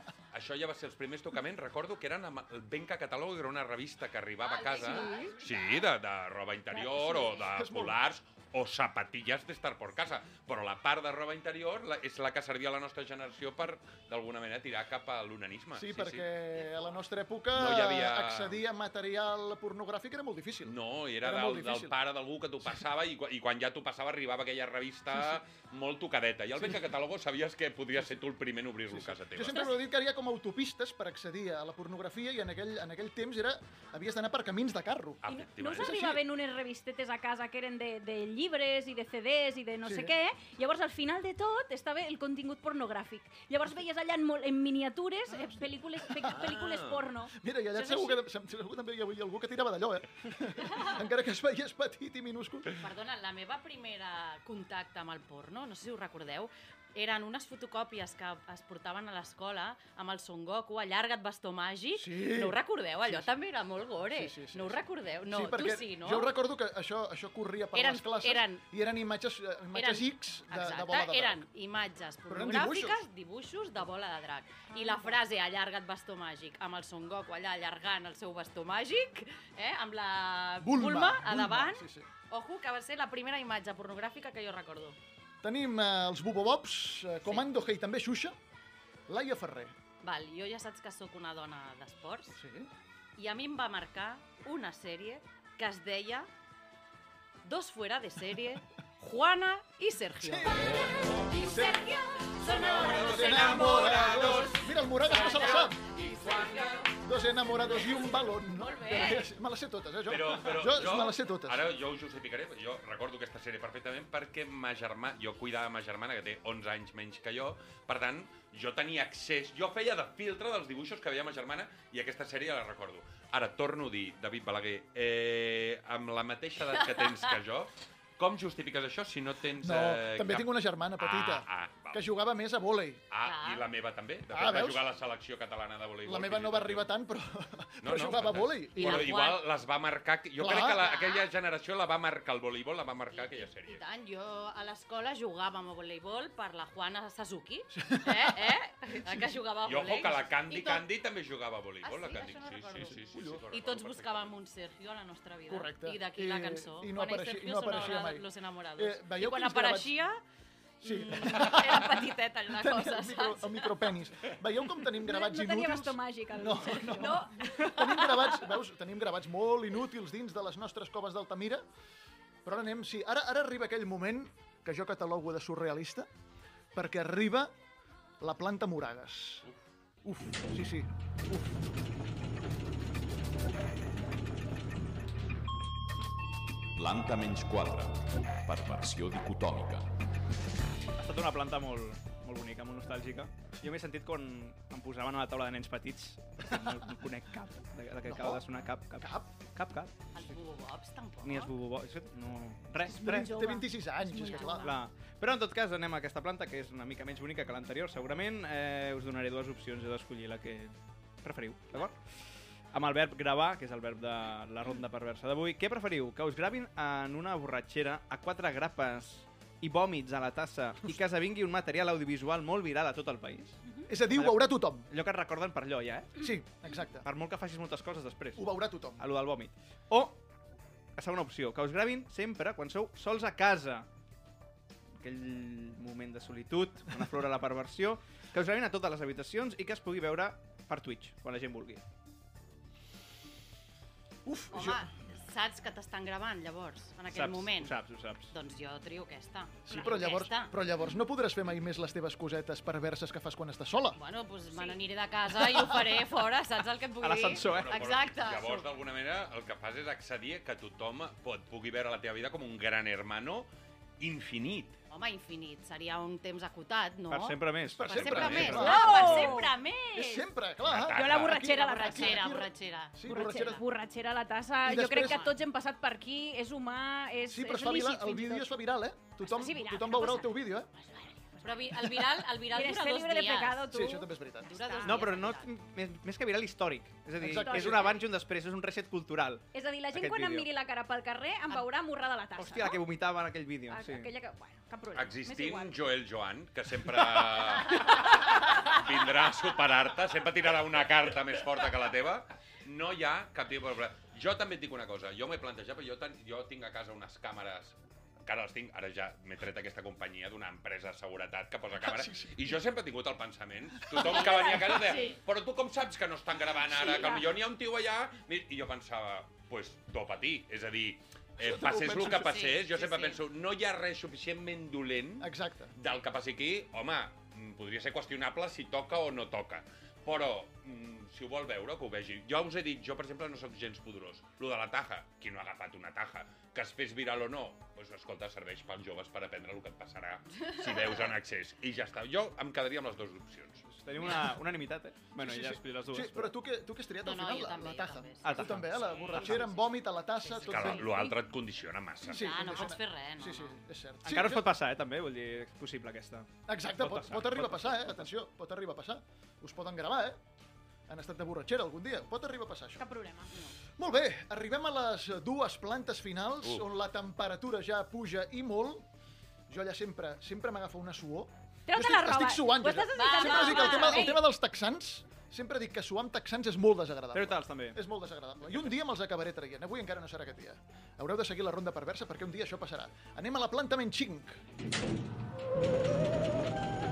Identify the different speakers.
Speaker 1: Això ja va ser els primers tocaments, recordo que eren amb el Benca Catalogo, que era una revista que arribava a casa,
Speaker 2: sí?
Speaker 1: de, de roba interior
Speaker 2: Sí.
Speaker 1: o de polars o zapatilles d'estar por casa. Però la part de roba interior la, és la que servia a la nostra generació per, d'alguna manera, tirar cap a l'onanisme.
Speaker 2: Sí, perquè a la nostra època
Speaker 1: No hi havia-
Speaker 2: accedir a material pornogràfic era molt difícil.
Speaker 1: No, i era,
Speaker 2: Era
Speaker 1: del, del pare d'algú que t'ho passava i, quan- i quan ja t'ho passava arribava aquella revista molt tocadeta. I el Benca Catalogo sabies que podries ser tu el primer en obrir-lo a casa teva.
Speaker 2: Jo sempre he dit que hi havia com a autopistes per accedir a la pornografia i en aquell, en aquell temps era havies d'anar per camins de carro.
Speaker 1: Ah,
Speaker 3: No us arribaven unes revistetes a casa que eren de, de llibres i de CDs i de no
Speaker 2: Sí.
Speaker 3: sé què? Llavors, al final de tot, estava el contingut pornogràfic. Llavors veies allà en, mol- en miniatures eh, pel·lícules, pe pel·lícules porno.
Speaker 2: Mira, i allà
Speaker 3: Això és
Speaker 2: segur que, segur que també hi havia algú que tirava d'allò, eh? Encara que es veiés petit i minúscul.
Speaker 4: Perdona, la meva primera contacte amb el porno, no sé si ho recordeu, eren unes fotocòpies que es portaven a l'escola amb el Son Goku, allarga't bastó màgic.
Speaker 2: Sí.
Speaker 4: No ho recordeu? Allò
Speaker 2: Sí, sí.
Speaker 4: també era molt gore.
Speaker 2: Sí, sí, sí,
Speaker 4: no ho recordeu? No,
Speaker 2: sí,
Speaker 4: tu sí, no?
Speaker 2: jo recordo que això, això corria per
Speaker 4: Eren-
Speaker 2: les classes
Speaker 4: eren-
Speaker 2: i eren imatges, eh, imatges X de,
Speaker 4: exacte,
Speaker 2: de bola de drac.
Speaker 4: eren imatges
Speaker 2: eren
Speaker 4: pornogràfiques, dibuixos. de bola de drac. I la frase allarga't bastó màgic, amb el Son Goku allà allargant el seu bastó màgic, eh, amb la
Speaker 2: Bulma,
Speaker 4: Bulma, a
Speaker 2: Bulma,
Speaker 4: davant.
Speaker 2: sí, sí.
Speaker 4: Ojo, que va ser la primera imatge pornogràfica que jo recordo.
Speaker 2: Tenim eh, els Bubobobs, eh, Comando Hey, també Xuxa, Laia Ferrer.
Speaker 4: Val, jo ja saps que sóc una dona d'esports.
Speaker 2: Sí.
Speaker 4: I a mi em va marcar una sèrie que es deia Dos fuera de sèrie, Juana i Sergio.
Speaker 2: Sí.
Speaker 4: I Sergio son
Speaker 2: enamorados. Mira, el Moragas no se la sap.
Speaker 4: Y Sergio.
Speaker 2: Dos enamorados i un balón.
Speaker 4: Molt bé.
Speaker 2: Me les sé totes, eh, jo.
Speaker 1: Però, però
Speaker 2: jo, me les sé totes.
Speaker 1: Ara jo ho justificaré, jo recordo aquesta sèrie perfectament perquè ma germà, jo cuidava ma germana, que té 11 anys menys que jo, per tant, jo tenia accés, jo feia de filtre dels dibuixos que veia ma germana i aquesta sèrie la recordo. Ara, torno a dir, David Balaguer, eh, amb la mateixa edat que tens que jo, com justifiques això si no tens...
Speaker 2: No,
Speaker 1: eh,
Speaker 2: també
Speaker 1: cap...
Speaker 2: tinc una germana petita
Speaker 1: Ah, ah, val.
Speaker 2: que jugava més a vòlei.
Speaker 1: Ah, i la meva també. De fet,
Speaker 2: Ah,
Speaker 1: va
Speaker 2: veus?
Speaker 1: jugar a la selecció catalana de voleibol.
Speaker 2: La meva no va arribar tant, però,
Speaker 1: No,
Speaker 2: però
Speaker 1: no,
Speaker 2: jugava a vòlei.
Speaker 1: Però igual les va marcar... Jo
Speaker 2: Clar.
Speaker 1: crec que la, aquella generació la va marcar el voleibol, la va marcar aquella
Speaker 4: I
Speaker 1: sèrie.
Speaker 4: tant, jo a l'escola jugàvem a voleibol per la Juana Suzuki, eh, eh? Que jugava a
Speaker 1: I
Speaker 4: voleibol.
Speaker 1: que la Candy
Speaker 4: I tot-
Speaker 1: Candy també jugava a voleibol.
Speaker 4: Ah,
Speaker 1: la
Speaker 4: sí?
Speaker 1: Candy.
Speaker 4: Això no
Speaker 1: sí,
Speaker 4: recordo.
Speaker 1: sí, sí, sí, sí, que ho
Speaker 4: I tots buscàvem un Sergio a la nostra vida.
Speaker 2: Correcte.
Speaker 4: I d'aquí
Speaker 2: I-
Speaker 4: la cançó.
Speaker 2: i no
Speaker 4: Juana
Speaker 2: apareixia- no apareixia mai.
Speaker 4: los enamorados.
Speaker 2: Eh,
Speaker 4: I quan apareixia,
Speaker 2: Sí.
Speaker 4: mm, era petiteta la
Speaker 2: Tenia
Speaker 4: cosa,
Speaker 2: el, micro,
Speaker 4: saps?
Speaker 2: el micropenis. Veieu com tenim gravats
Speaker 3: no tenia
Speaker 2: inútils?
Speaker 3: bastó màgic, el
Speaker 2: No,
Speaker 3: Sergio.
Speaker 2: no. Tenim gravats, veus, tenim gravats molt inútils dins de les nostres coves d'Altamira, però ara anem, sí, ara, ara arriba aquell moment que jo catalogo de surrealista, perquè arriba la planta Moragas. Uf, sí, sí.
Speaker 5: Planta menys 4. Perversió dicotòmica.
Speaker 6: Ha estat una planta molt, molt bonica, molt nostàlgica. Jo m'he sentit quan em posaven a la taula de nens petits. No, no conec cap de, de que
Speaker 2: No?
Speaker 6: acaba de sonar cap. Cap? Cap, cap. cap.
Speaker 4: Els bubobobs tampoc.
Speaker 6: Ni els bubobos. És que No, res, res.
Speaker 2: 20 té 26 anys, és que clar.
Speaker 6: Clar. Però en tot cas anem a aquesta planta, que és una mica menys bonica que l'anterior, segurament. Eh, us donaré dues opcions, heu d'escollir la que preferiu, d'acord? Amb el verb gravar, que és el verb de la ronda perversa d'avui, què preferiu? Que us gravin en una borratxera a quatre grapes i vòmits a la tassa i que esdevingui un material audiovisual molt viral a tot el país?
Speaker 2: És a dir, ho veurà tothom.
Speaker 6: Allò que et recorden per allò, ja, eh?
Speaker 2: Sí, exacte.
Speaker 6: Per molt que facis moltes coses després.
Speaker 2: Ho veurà tothom.
Speaker 6: A lo del vòmit. O, la segona opció, que us gravin sempre quan sou sols a casa. Aquell moment de solitud, quan aflora la perversió, que us gravin a totes les habitacions i que es pugui veure per Twitch, quan la gent vulgui.
Speaker 2: Uf,
Speaker 4: Home, saps que t'estan gravant, llavors, en aquell
Speaker 6: Saps,
Speaker 4: moment?
Speaker 6: ho saps, ho saps.
Speaker 4: Doncs jo trio aquesta.
Speaker 2: Sí, però llavors,
Speaker 4: Aquesta.
Speaker 2: però llavors no podràs fer mai més les teves cosetes perverses que fas quan estàs sola.
Speaker 4: Bueno, doncs me n'aniré de casa i ho faré fora, saps el que et vull
Speaker 2: A l'ascensor,
Speaker 4: dir?
Speaker 2: eh?
Speaker 4: Exacte.
Speaker 1: Llavors, d'alguna manera, el que fas és accedir a que tothom pot, pugui veure la teva vida com un gran hermano infinit.
Speaker 4: Home, infinit. Seria un temps acotat, no?
Speaker 6: Per sempre més.
Speaker 4: Per,
Speaker 6: Per
Speaker 4: sempre,
Speaker 6: sempre
Speaker 4: més.
Speaker 6: més.
Speaker 4: Ah, per sempre més.
Speaker 2: És sempre, clar.
Speaker 3: Jo la borratxera a la
Speaker 4: borratxera,
Speaker 3: tassa.
Speaker 4: borratxera.
Speaker 2: Sí,
Speaker 3: borratxera. borratxera a la tassa.
Speaker 2: I
Speaker 3: Jo crec
Speaker 2: després-
Speaker 3: que tots hem passat per aquí, és humà, és,
Speaker 2: Sí, però
Speaker 3: és lícit,
Speaker 2: el
Speaker 3: fins i
Speaker 2: vídeo es fa viral, eh? Tothom,
Speaker 3: viral,
Speaker 2: tothom
Speaker 3: no
Speaker 2: veurà el teu vídeo, eh?
Speaker 4: Però vi- el viral, el viral dura dos
Speaker 3: libre de
Speaker 4: dies.
Speaker 3: pecado, tu.
Speaker 2: Sí, això també és veritat.
Speaker 4: Dura dos
Speaker 6: No, però no, més, més que viral històric. És a dir,
Speaker 2: Exacte.
Speaker 6: és un abans i un després, és un reset cultural.
Speaker 3: És a dir, la gent
Speaker 6: Aquest
Speaker 3: quan em
Speaker 6: vídeo.
Speaker 3: miri la cara pel carrer em veurà morrar de la tassa,
Speaker 6: Hòstia, la que vomitava en aquell vídeo.
Speaker 3: no?
Speaker 6: Sí.
Speaker 3: Aquella que... Bueno, cap problema. M'és
Speaker 1: Existint
Speaker 3: igual.
Speaker 1: Joel Joan, que sempre vindrà a superar-te, sempre tirarà una carta més forta que la teva, no hi ha cap tipus de problema. Jo també et dic una cosa, jo m'ho he plantejat, però jo, ten, jo tinc a casa unes càmeres encara les tinc, ara ja m'he tret aquesta companyia d'una empresa de seguretat que posa càmeres,
Speaker 2: Sí, sí.
Speaker 1: i jo sempre he tingut el pensament, tothom que venia a casa deia,
Speaker 4: Sí.
Speaker 1: però tu com saps que no estan gravant ara,
Speaker 3: Sí,
Speaker 1: que
Speaker 3: ja.
Speaker 1: potser n'hi ha un tio allà, i jo pensava, pues, do pa ti, és a dir, eh, passés el que passés,
Speaker 4: Sí,
Speaker 1: jo sempre
Speaker 4: sí.
Speaker 1: penso, no hi ha res suficientment dolent
Speaker 2: Exacte.
Speaker 1: del que passi aquí, home, podria ser qüestionable si toca o no toca. Però, mm, si ho vol veure, que ho vegi. Jo us he dit, jo, per exemple, no sóc gens poderós. Lo de la taja, qui no ha agafat una taja? Que es fes viral o no? Doncs, escolta, serveix pels joves per aprendre el que et passarà si veus en accés. I ja està. Jo em quedaria amb les dues opcions.
Speaker 6: Tenim una unanimitat, eh? Bueno,
Speaker 2: sí,
Speaker 6: ella
Speaker 2: sí.
Speaker 6: escollit les dues.
Speaker 2: Sí, però tu que, tu que has triat
Speaker 4: No,
Speaker 2: al
Speaker 4: no,
Speaker 2: final
Speaker 4: jo
Speaker 2: la,
Speaker 4: també,
Speaker 2: la
Speaker 4: també.
Speaker 6: Ah,
Speaker 2: tu també, eh? La
Speaker 4: Sí.
Speaker 2: borratxera amb vòmit a la tassa, tot
Speaker 1: Que
Speaker 2: fent...
Speaker 1: l'altre et condiciona massa.
Speaker 2: Sí,
Speaker 4: Ah, no pots fer res, no,
Speaker 2: Sí, sí,
Speaker 4: no.
Speaker 2: és cert.
Speaker 6: Encara us
Speaker 2: sí,
Speaker 6: pot passar, eh, també, vull dir, és possible aquesta.
Speaker 2: Exacte, pot, pot arribar a passar, eh? Atenció, pot arribar a passar. Us poden gravar, eh? En estat de borratxera algun dia. Pot arribar a passar, això.
Speaker 3: Cap problema.
Speaker 2: Molt bé, arribem a les dues plantes finals,
Speaker 1: Uh.
Speaker 2: on la temperatura ja puja i molt. Jo allà sempre, sempre m'agafa una suor.
Speaker 3: Treu-te la roba.
Speaker 2: estic suant,
Speaker 3: Ho
Speaker 2: jo.
Speaker 3: estàs
Speaker 2: Sempre dic el tema, el tema dels texans, sempre dic que suar amb texans és molt desagradable.
Speaker 6: Treu-te'ls, també.
Speaker 2: És molt desagradable. I un dia me'ls acabaré traient. Avui encara no serà aquest dia. Haureu de seguir la ronda perversa perquè un dia això passarà. Anem a la planta menys 5.